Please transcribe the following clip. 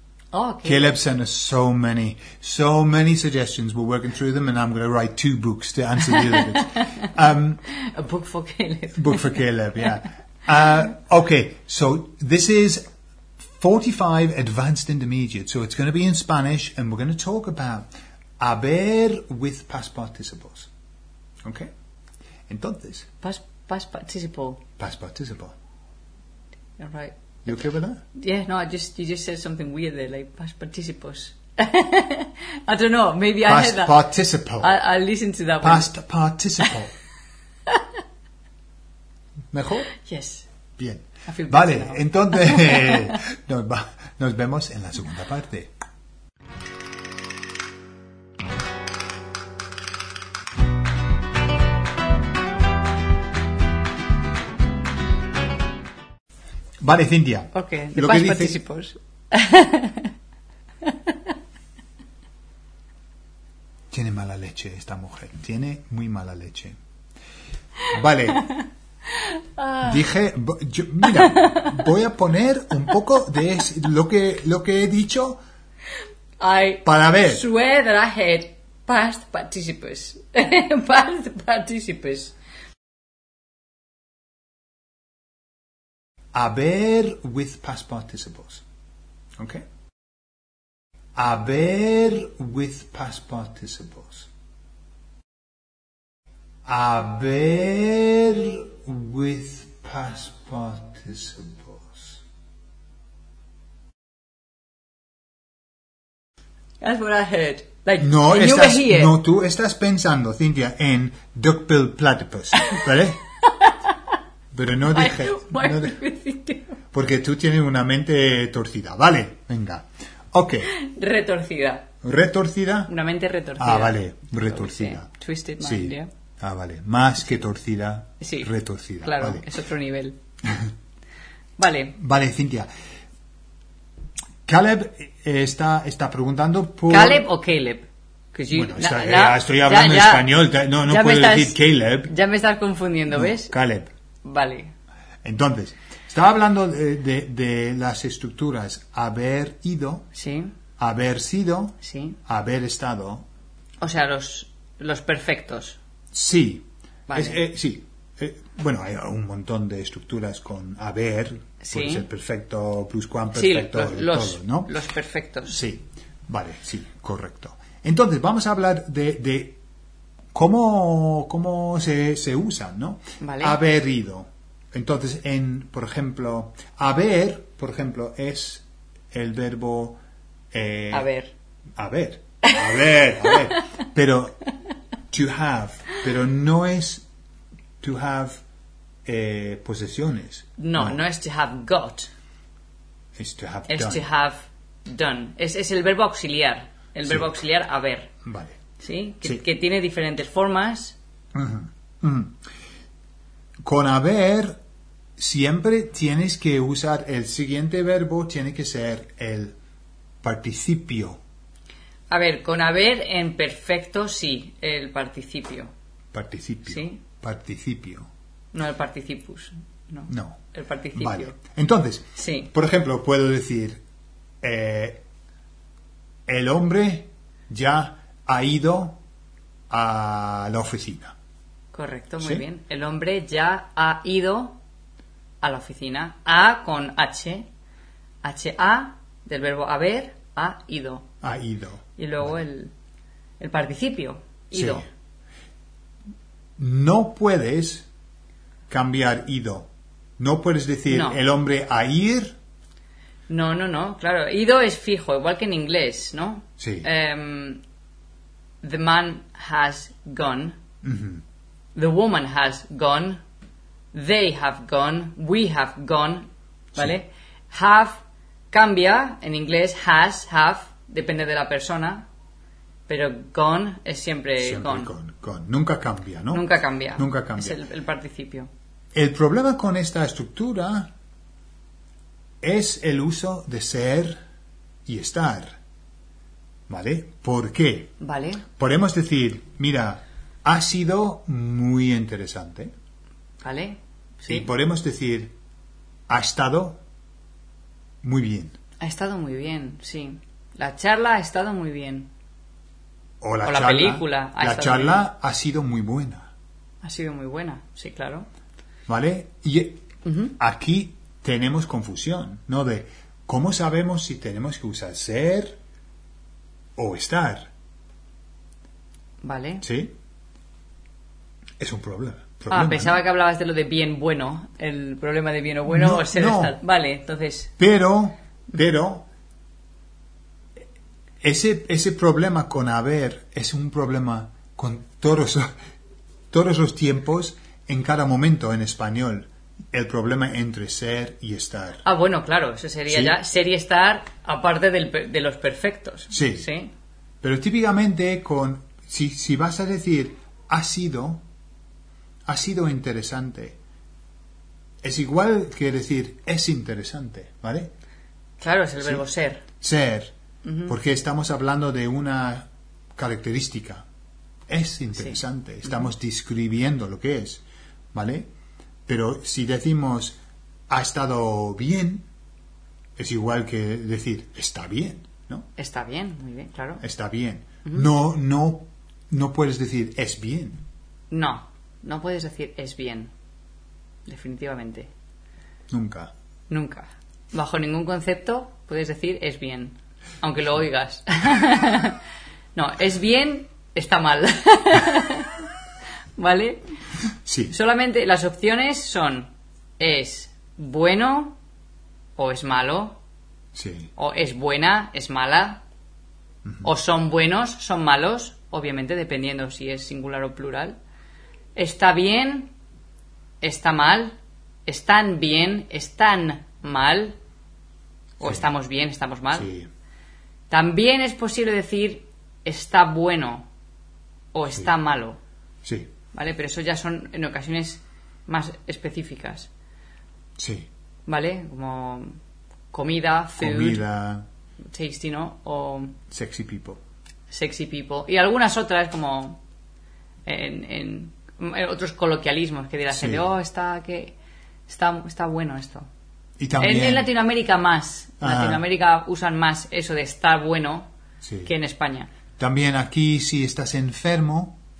Oh, okay. Caleb sent us so many, so many suggestions. We're working through them, and I'm going to write two books to answer the other bits. A book for Caleb. Book for Caleb, yeah. Uh, okay, so this is 45 Advanced Intermediate. So it's going to be in Spanish, and we're going to talk about haber with past participles. Okay? Entonces, Past, past participle. past participle. All right. You okay with that? Yeah, no, I just you just said something weird there, like past participles. I don't know. Maybe I past heard that. participle. I, I listened to that past participle. Mejor? one. Yes. Bien. I feel Vale, better now. entonces nos, va- nos vemos en la segunda parte. Vale, Cintia. Okay. The Lo que past dice- participles. Tiene mala leche esta mujer. Tiene muy mala leche. Vale. Dije, bo- yo- mira, voy a poner un poco de es- lo que lo que he dicho I para ver. swear that I heard past participles. past participles. Haber with past participles. Okay? Haber with past participles. Haber with past participles. That's what I heard. Like No, when you were estás, here. no, tú estás pensando, Cintia, en duckbill platypus, ¿vale? Pero no I, dije, why no dije- would you do- porque tú tienes una mente torcida, ¿vale? Venga. Ok, retorcida. retorcida. Una mente retorcida. Ah, vale, retorcida. Sí, Twisted mind, Sí. yeah. Ah, vale, más que torcida, Sí. retorcida. Claro, Vale. es otro nivel. Vale. Vale, Cintia. Caleb eh, está, está preguntando por... ¿Caleb o Caleb? 'Cause you- Bueno, está- na- na- eh, estoy hablando ya- ya- español, ta- no, no ya me puedo estás- decir Caleb. Ya me estás confundiendo, No, ¿ves? Caleb. Vale. Entonces, estaba hablando de, de- de las estructuras haber ido, Sí, haber sido, sí. haber estado. O sea, los, los perfectos. Sí. Vale. Es- eh, sí. Eh, bueno, hay un montón de estructuras con haber, Sí. puede ser perfecto, Sí, pluscuamperfecto, los, los, todo, ¿no? los perfectos. Sí, vale, sí, correcto. Entonces, vamos a hablar de, de cómo, cómo se, se usan, ¿no? Vale. Haber ido. Entonces, en, por ejemplo, haber, por ejemplo, es el verbo... eh, A ver. Haber. Haber, haber. Pero, to have. Pero no es to have eh, posesiones. No, no, es to have got, Es to have es done. to have done. Es, es el verbo auxiliar. El Sí. verbo auxiliar haber. Vale. ¿Sí? Que, Sí. que tiene diferentes formas. Con haber siempre tienes que usar el siguiente verbo, tiene que ser el participio. A ver, con haber en perfecto sí, el participio. Participio. Sí. Participio. No el participus. No. No. El participio. Vale. Entonces, Sí. por ejemplo, puedo decir, eh, el hombre ya ha ido a la oficina. Correcto, muy Sí. bien. El hombre ya ha ido a la oficina. A con H. H-A del verbo haber, ha ido. Ha ido. Y luego el, el participio, Sí. ido. No puedes cambiar ido. No puedes decir No. el hombre a ir No, no, no, claro. Ido es fijo, igual que en inglés, ¿no? Sí. Em, the man has gone. The woman has gone. They have gone. We have gone. ¿Vale? Have cambia en inglés. Has, have, depende de la persona. Pero gone es siempre, Siempre gone. con, con. Nunca cambia, ¿no? Eh, Nunca cambia. Nunca cambia. Es el, el participio. El problema con esta estructura es el uso de ser y estar. ¿Vale? ¿Por qué? ¿Vale? Podemos decir, mira, ha sido muy interesante. ¿Vale? Y Sí. podemos decir, ha estado muy bien. Ha estado muy bien, sí. La charla ha estado muy bien. O la, O la charla- película ha La estado charla ha sido muy buena. Ha sido muy buena, sí, claro. ¿Vale? Y eh, aquí tenemos confusión, ¿no? De cómo sabemos si tenemos que usar ser o estar, ¿Vale? ¿sí? Es un problema. Ah, problema, pensaba ¿no? que hablabas de lo de bien bueno, el problema de bien o bueno No, o ser no. estar- Vale, entonces, Pero, pero, ese, ese problema con haber es un problema con todos, todos los tiempos, en cada momento en español. El problema entre ser y estar. ah, bueno, claro, eso sería Sí. ya ser y estar aparte del per- de los perfectos. Sí. Sí. Pero típicamente con, si, si vas a decir ha sido, ha sido interesante. Es igual que decir es interesante, ¿vale? Claro, es el verbo ser. ser, porque estamos hablando de una característica. Es interesante, estamos describiendo lo que es, ¿vale? Pero si decimos ha estado bien, es igual que decir está bien, ¿no? Está bien, muy bien, claro. Está bien. No, no, no puedes decir es bien. No, no puedes decir es bien. Definitivamente. Nunca. Nunca. Bajo ningún concepto puedes decir es bien, aunque lo oigas. no, es bien está mal. ¿Vale? Sí. Solamente las opciones son es bueno o es malo, Sí. o es buena, es mala, o son buenos, son malos, obviamente dependiendo si es singular o plural. Está bien, está mal, están bien, están mal, o Sí. estamos bien, estamos mal. Sí. También es posible decir está bueno o está malo, Sí. ¿vale? Pero eso ya son en ocasiones más específicas, Sí. ¿vale? Como comida, food, Comida, tasty, ¿no? O sexy people. sexy people y algunas otras como en, en- en otros coloquialismos que dirá la Sí. gente oh está que está está bueno esto Y en, también. en Latinoamérica más en Ah, Ajá. Latinoamérica usan más eso de está bueno Sí. que en España También aquí si estás enfermo,